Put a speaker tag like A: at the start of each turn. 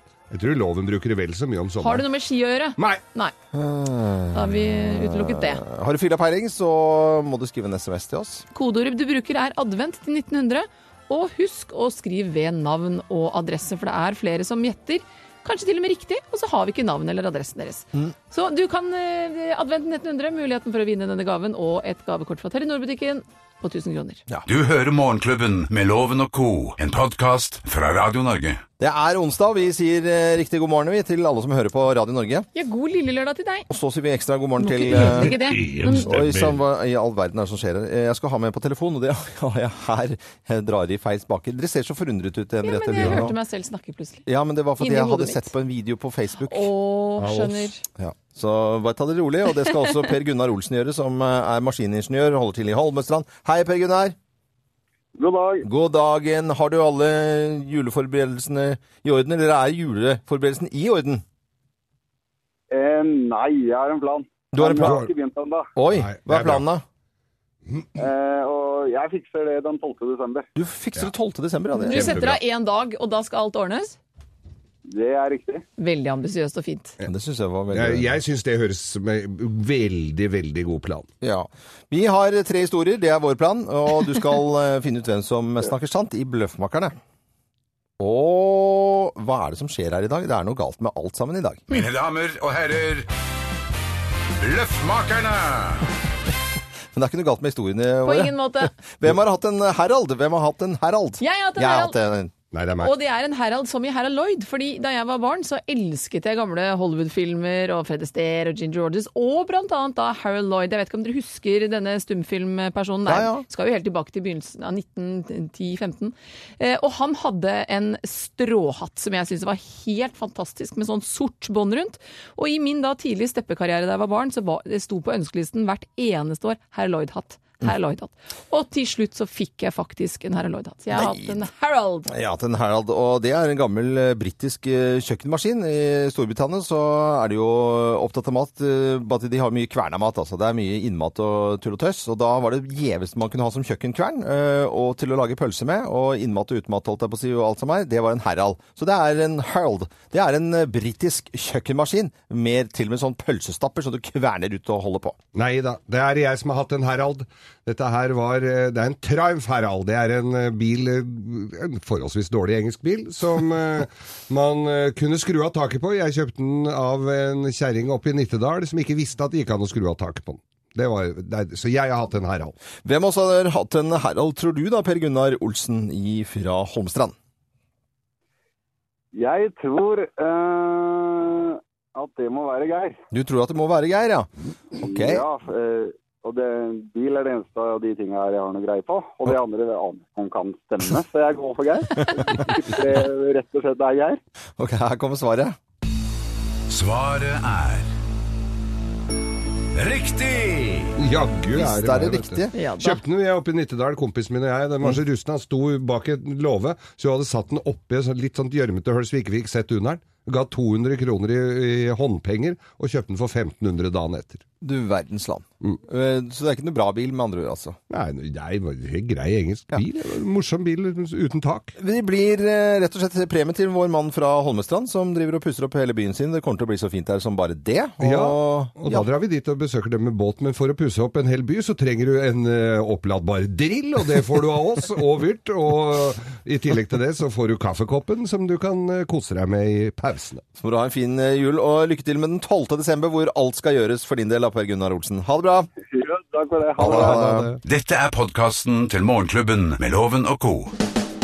A: Jeg tror loven bruker det vel så mye
B: Har
A: om
B: det
A: sommeren.
B: noe med ski å gjøre?
A: Nei,
B: Nei. Da har vi utelukket det.
C: Har du fylla peiling, så må du skrive en SMS til oss.
B: Kodeordet du bruker er advent til 1900. Og husk å skrive ved navn
C: Mm.
B: og adresse, for det er flere som gjetter. Kanskje til og med riktig, og så har vi ikke navnet eller adressen deres. Så du kan eh, Adventen 1900, muligheten for å vinne denne gaven og et gavekort fra Telenor-butikken på 1000 kroner.
D: Du hører Morgenklubben med Loven og co., en podkast fra Radio Norge.
C: Det er onsdag. Vi sier eh, riktig god morgen vi, til alle som hører på Radio Norge.
B: Ja, god lille lørdag til deg.
C: Og så sier vi ekstra god morgen
B: Må
C: til
B: ikke ødelegge
C: eh,
B: det.
C: Oi sann, hva i all verden er det som skjer her? Eh, Jeg skal ha med på telefon, og det har jeg her. Jeg drar i feil spaker. Dere ser så forundret ut,
B: Ja,
C: Henriette.
B: men jeg
C: Lyra, nå.
B: hørte meg selv snakke plutselig.
C: Ja, men det var fordi
B: Inni
C: jeg hadde
B: hodet mitt.
C: sett på en video på Facebook.
B: Å, skjønner.
C: Ja. Så bare ta det rolig, og det skal også Per Gunnar Olsen gjøre, som eh, er maskiningeniør og holder til i Holmestrand. Hei, Per Gunnar.
E: God dag.
C: God dagen. Har du alle juleforberedelsene i orden, eller er juleforberedelsen i orden?
E: Eh, nei, jeg har en plan.
C: Du har en
E: Men Jeg
C: plan?
E: har ikke begynt ennå.
C: Oi,
A: Nei, det
C: hva
A: er
C: er planen da?
E: Eh, og jeg fikser det den 12. desember.
C: Du fikser det 12. desember, ja.
B: Du
C: Det.
B: setter av én dag, og da skal alt ordnes?
E: Det er riktig.
B: Veldig ambisiøst og fint.
C: Ja, Det syns jeg var
A: Jeg,
C: veldig
A: jeg syns det høres som en veldig, veldig god plan.
C: ja. Vi har tre historier, det er vår plan, og du skal eh, finne ut hvem som snakker sant i Bløffmakerne. Og hva er det som skjer her i dag? Det er noe galt med alt sammen i dag.
D: Mine damer og herrer, Løffmakerne!
C: Men det er ikke noe galt med historiene
B: På
C: våre.
B: ingen måte.
C: Hvem har hatt en Herald? Hvem har hatt en Herald?
B: Jeg har hatt en
C: Jeg
B: Harald.
C: en-
A: Nei, det er meg.
B: Og det er en Harald som i Harald Lloyd, fordi da jeg var barn så elsket jeg gamle Hollywood-filmer og Fred Astaire og Ginger Rogers, og blant annet da Harold Lloyd. Jeg vet ikke om dere husker denne stumfilmpersonen der.
C: Ja, ja.
B: Skal jo helt tilbake til begynnelsen av 1910-15. Eh, og han hadde en stråhatt som jeg syntes var helt fantastisk, med sånn sort bånd rundt. Og i min da tidlige steppekarriere da jeg var barn, så var, det sto på ønskelisten hvert eneste år Harold Lloyd-hatt. Harold Lloyd-hatt. Og til slutt så fikk jeg faktisk en Harold Lloyd-hatt. Så Jeg har
C: Nei.
B: hatt en Harold.
C: Jeg har hatt en Herald, og det er en gammel eh, britisk eh, kjøkkenmaskin. I Storbritannia så er de jo opptatt av mat, eh, bare at de har mye kvernamat, altså. Det er mye innmat og tull og tøss, og da var det gjeveste man kunne ha som kjøkkenkvern, eh, og til å lage pølse med, og innmat og utmat, holdt jeg på å si, og alt som er, det var en Herald. Så det er en Herald. Det er en eh, britisk kjøkkenmaskin, mer til og med sånn pølsestapper, så du kverner ut og holder på.
A: Nei da, det er jeg som har hatt en Herald. Dette her var eh, Det er en Triumph Herald. Det er en eh, bil, eh, en forholdsvis dårlig engelsk bil, som eh, man eh, kunne skru av taket på. Jeg kjøpte den av en kjerring oppe i Nittedal som ikke visste at det gikk an å skru av taket på den. Det var, nei, så jeg har hatt en Herald.
C: Hvem også har hatt en Herald, tror du da, Per Gunnar Olsen i- fra Holmstrand?
E: Jeg tror eh, at det må være Geir.
C: Du tror at det må være Geir, ja? Ok.
E: Ja, f- eh, og det, bil er det eneste av de tinga her jeg har noe greie på. Og det andre det aner jeg ikke om kan stemme, så jeg går for Geir. Det rett og slett er Geir.
C: Ok, her kommer svaret.
D: Svaret er Riktig!
A: Jaggu
C: Hvis det
A: er
C: er
A: det
C: det
A: meg, vet du.
C: riktige.
B: Ja, da. Mm.
A: Kjøpte den vi er oppe i Nittedal, kompisen min og jeg. Den var så rusten, han sto bak et låve, så hun hadde satt den oppi et sånt litt sånt gjørmete høl så vi ikke fikk sett under den. Ga 200 kroner i, i håndpenger, og kjøpte den for 1500 dagen etter.
C: Du verdens land. Eh, Så det er ikke noe bra bil, med andre ord, altså.
A: Nei, nei, det var en grei engelsk bil. Det var en Morsom bil uten tak.
C: Det blir eh, rett og slett premie til vår mann fra Holmestrand, som driver og pusser opp hele byen sin. Det kommer til å bli så fint der som bare det. Og,
A: Ja, og da
C: ja.
A: drar vi dit og besøker dem med båt, men for å pusse opp en hel by, så trenger du en eh, oppladbar drill, og det får du av oss, og Vyrt. Og i tillegg til det så får du kaffekoppen som du kan eh, kose deg med i pausene.
C: Så må du ha en fin eh, jul, og lykke til med den 12. desember, hvor alt skal gjøres for din del, da, Per Gunnar Olsen. Ha det bra!
E: Ja, takk for det. Ha det.
C: Ha det.
D: Dette er podkasten til Morgenklubben med Loven og co.